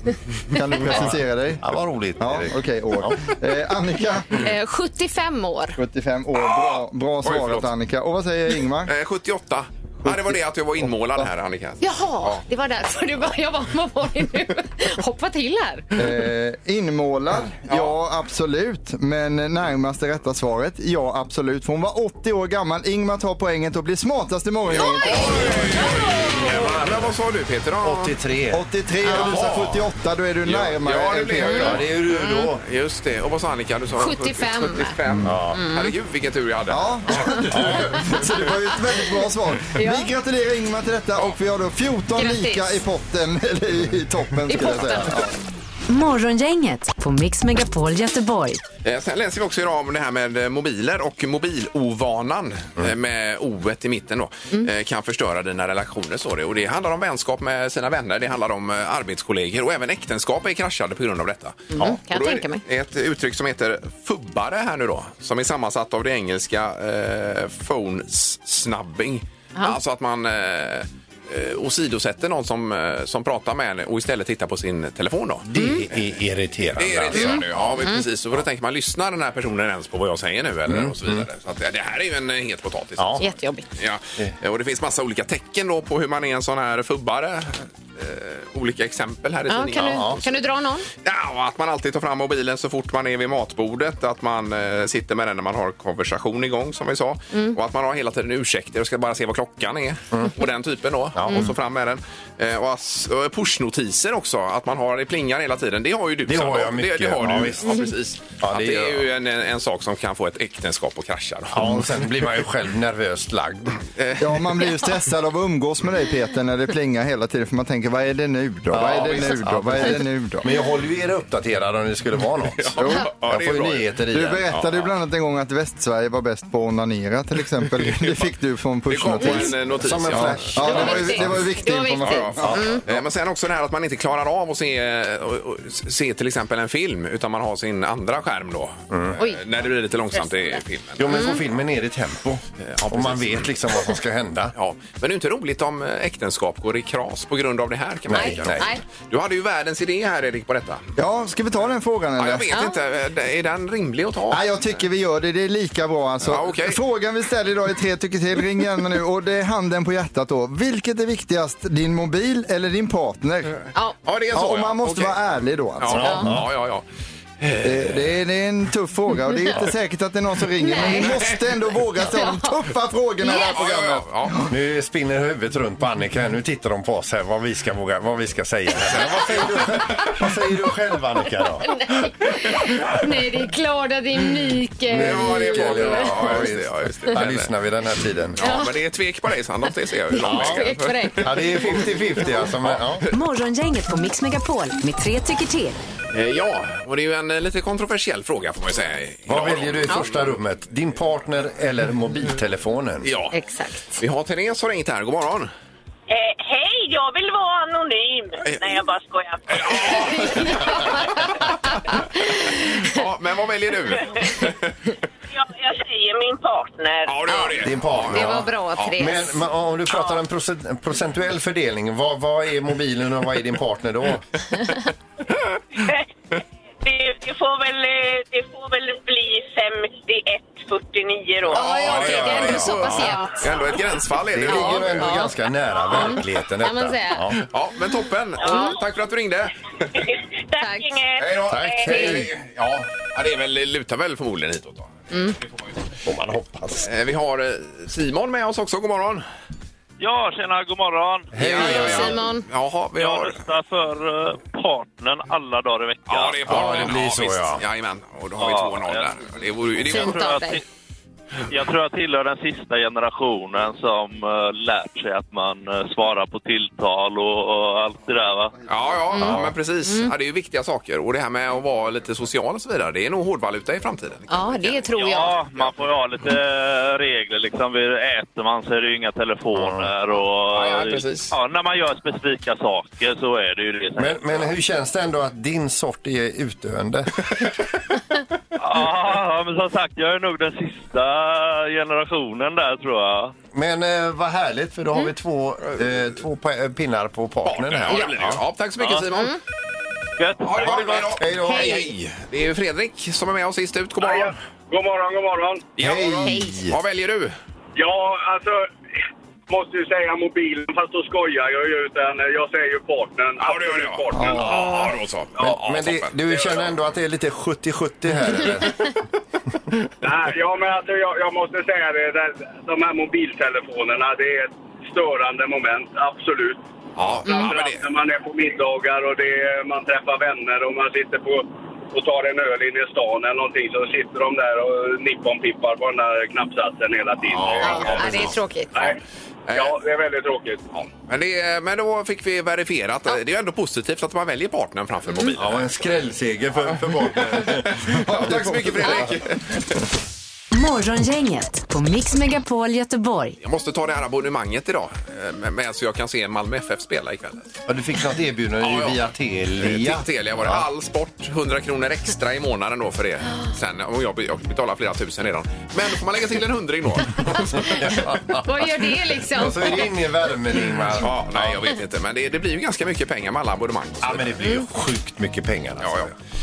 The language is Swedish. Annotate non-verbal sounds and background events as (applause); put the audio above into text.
(laughs) Kan du presentera dig? Ja, vad roligt. Ja, Erik. okej, år. Eh, Annika, Eh, 75 år. 75 år. Bra, bra svarat förlåt. Annika. Och vad säger Ingmar? Eh, 78. Ja, det var det att jag var inmålad här Annika. Jaha, det var därför du bara, jag bara, vad var det nu? Hoppa till här. Eh, inmålad? Ja. absolut. Men närmaste rätta svaret? Ja, absolut. För hon var 80 år gammal. Ingmar tar poänget och blir smartast i morgongänget. Eh, men vad sa du Peter? då? 83. 83 och du sa 48, då är du närmare Mm. ja, det än blev jag ju. Peter. Ja, det är ju du då. Just det. Och vad sa Annika? Du sa 75. 75. Mm. Herregud vilken tur jag hade. Ja, så det var ju ett väldigt bra svar. Vi gratulerar Ingmar till detta och vi har då 14 Grattis. lika i potten, (laughs) eller i toppen skulle jag säga. potten. Morgongänget på Mix Megapol Göteborg. Eh, Sen läser vi också idag om det här med eh, mobiler och mobilovanan eh, med o i mitten då Mm. eh, kan förstöra dina relationer står det. Och det handlar om vänskap med sina vänner, det handlar om eh, arbetskollegor och även äktenskap är kraschade på grund av detta. Ja. Och Mm, jag då är tänka mig. det Ett uttryck som heter fubbare här nu då som är sammansatt av det engelska eh, phone snubbing. Alltså att man eh, eh, åsidosätter någon som, eh, som pratar med en och istället tittar på sin telefon då. Det är irriterande. alltså. Det är det redan nu. Ja, men precis. Och då tänker man, lyssnar den här personen ens på vad jag säger nu? Eller, och så vidare. Så att, det det här är ju en eh, het potatis. Ja. Jättejobbigt. Ja. Eh, Och det finns massa olika tecken då på hur man är en sån här fubbare. Eh, olika exempel här i Ja, tidningen. kan, du, kan du dra någon? Ja, och att man alltid tar fram mobilen så fort man är vid matbordet. Att man eh, sitter med den när man har konversation igång som vi sa. Mm. Och att man har hela tiden ursäkter och ska bara se vad klockan är. Och den typen då. Och Mm. så fram med den. Eh, och ass- och pushnotiser också. Att man har, det plingar hela tiden. Det har ju du. Det har Sandra. jag mycket. Det, det har du. Ja, Ja, visst. Mm. precis. Ja, att det det gör är jag. ju en, en, en sak som kan få ett äktenskap att krascha. Då. Ja, och sen blir man ju själv nervöst lagd. Ja, man blir ju stressad av att umgås med dig Peter när det plingar hela tiden för man tänker vad är det nu då? Vad är det visst. nu då? Ja, Vad är det precis. nu då? Men jag håller ju er uppdaterade om det skulle vara (laughs) något. Jo, jag får ju bra. nyheter i Du den. berättade ju bland annat en gång att Västsverige var bäst på att onanera till exempel. Det fick du från Det kom på pushnotis. en eh, notis. Som en ja. flash. Ja, det var var ju, viktigt. det var ju viktig Det var viktigt. information. Ja. Eh, Men sen också det här att man inte klarar av att se, eh, och- och se till exempel en film utan man har sin andra skärm då. Eh, Oj. När det blir lite långsamt i filmen. Jo, men så filmen ner i tempo. och man vet liksom vad som ska hända. Ja, men det är inte roligt om eh, äktenskap går i kras på grund av det här kan man Nej, tycka. nej. Nej. Du hade ju världens idé här Erik på detta. Ja, ska vi ta den frågan Ja, eller? jag vet inte, eh, är den rimlig att ta? Nej, jag tycker vi gör det. Det är lika bra alltså. Ja, okej. Frågan vi ställer idag är tre tycker till. Ring gärna nu och det är handen på hjärtat då. Vilket är viktigast, din mobil eller din partner? Ja. Ja, det är så. Ja, och ja. man måste Okej. vara ärlig då alltså. Ja, ja, ja. ja. Det, det, är, det är en tuff fråga och det är inte säkert att det är någon som ringer. Men vi måste ändå våga ställa de tuffa frågorna i det här Ja, ja, programmet. ja, ja. Nu spinner huvudet runt på Annika. här. Nu tittar de på oss här, vad vi ska, våga, vad vi (laughs) ska säga. Här. Vad, säger du, vad säger du själv, Annika? Då? Nej, det är klart att det är Det Mikael. var det Mikael, var det. ja. Ja, just det, ja, just det. Här Men, eh, lyssnar vi den här tiden. Ja, men det är tvek på dig Sandholt, det ser jag ju. Ja, tvek på dig. Ja, det är 50-50 alltså. Men, ja. Morgongänget på Mix Megapol med tre tycker till. Eh, Ja, och det är ju en eh, lite kontroversiell fråga får man ju säga. idag Vad då. väljer du i första rummet? Din partner eller mobiltelefonen? Ja, Exakt. vi har Therese som ringt här. God morgon. Eh, hej, jag vill vara anonym. Eh, Nej, jag bara skojar. Ja, men vad väljer du? Jag, jag säger min partner. Ja, du gör det. Din partner. Det ja. var bra, Men, Therese. men om du pratar en procent, procentuell fördelning, vad, vad är mobilen och vad är din partner då? (laughs) Det, det, får väl, eh, det får väl bli 51-49 då. Ja, Ja, jag det tycker gör ändå det. så pass jämnt. Det är ändå ett gränsfall. Är Det det. ligger nog ändå ja. ganska nära verkligheten Kan man detta. säga. Ja. Ja, men toppen. Mm, Tack för att du ringde. Tack, Tack. gänget. Hej då. Tack, hej. Ja, ja, det är väl, lutar väl förmodligen hitåt då. Det får man ju se. Får man hoppas. Eh, Vi har eh, Simon med oss också. God morgon. Ja, tjena, god morgon. Hej, Simon. Jaha, vi Jag har... röstar för eh, partnern alla dagar i veckan. Ja, det är Ja, bara det blir så, visst. ja. Jajamän, och då har vi Ja, 2-0 ja. där. Det vore ju... Det Fint. vore, tror av att dig. det- Jag tror jag tillhör den sista generationen som eh, lärt sig att man eh, svarar på tilltal och, och allt det där. Va? ja, ja, men precis. Ja, det är ju viktiga saker. Och det här med att vara lite social och så vidare, det är nog hårdvaluta i framtiden. Ja, det tror jag. Ja, man får ju ha lite eh, regler. Liksom. Vi Äter man så är det ju inga telefoner. Och, Ja, ja, precis. Ja, när man gör specifika saker så är det ju det. Men, men hur känns det ändå att din sort (laughs) är utdöende? Ja, men som sagt, jag är nog den sista generationen där tror jag. Men eh, vad härligt, för då har vi två, eh, två pa- eh, pinnar på partnern Partner, här. ja, det blir det. Ja, tack så mycket Simon. Gött! Ha det bra, Hej då. Hej, hej. Det är ju Fredrik som är med oss sist ut. God morgon. God morgon, god morgon. Ja. Hej. Vad väljer du? Ja, alltså... Måste ju säga mobilen, fast då skojar jag ju. Utan jag säger ju partnern. Absolut partnern. Ja, då så. Ja, Men, men det, toppen. du känner ändå att det är lite 70-70 här eller? Nej, ja, men alltså, jag, jag måste säga det. det- De här mobiltelefonerna, det är ett störande moment, absolut. Ja, ja, men Framförallt det... när man är på middagar och det, är- man träffar vänner och man sitter på och tar en öl inne i stan eller någonting så sitter de där och nipponpippar på den där knappsatsen hela tiden. Ja, ja, det är tråkigt. Nej. Ja, det är väldigt tråkigt. Ja, men, det, men då fick vi verifierat. Det är ju ändå positivt att man väljer partnern framför mobilen. Ja, en skrällseger för, för partnern. Ja, tack så mycket Fredrik. Morgongänget på Mix Megapol Göteborg. Jag måste ta det här abonnemanget idag eh, med, med så jag kan se Malmö FF spela ikväll. Ja, du fick något erbjudande Ja, ja. via Telia. Till Telia var det. All sport, 100 kronor extra i månaden då för det. Sen, och jag, jag betalar flera tusen redan. Men då får man lägga till en hundring då. Vad gör det liksom? Och så är det inne i värmen Ingmar. Ja, nej, jag vet inte. Men det, det blir ju ganska mycket pengar med alla abonnemang. och så Ja, men vidare. det blir ju sjukt mycket pengar. Alltså. Ja, ja.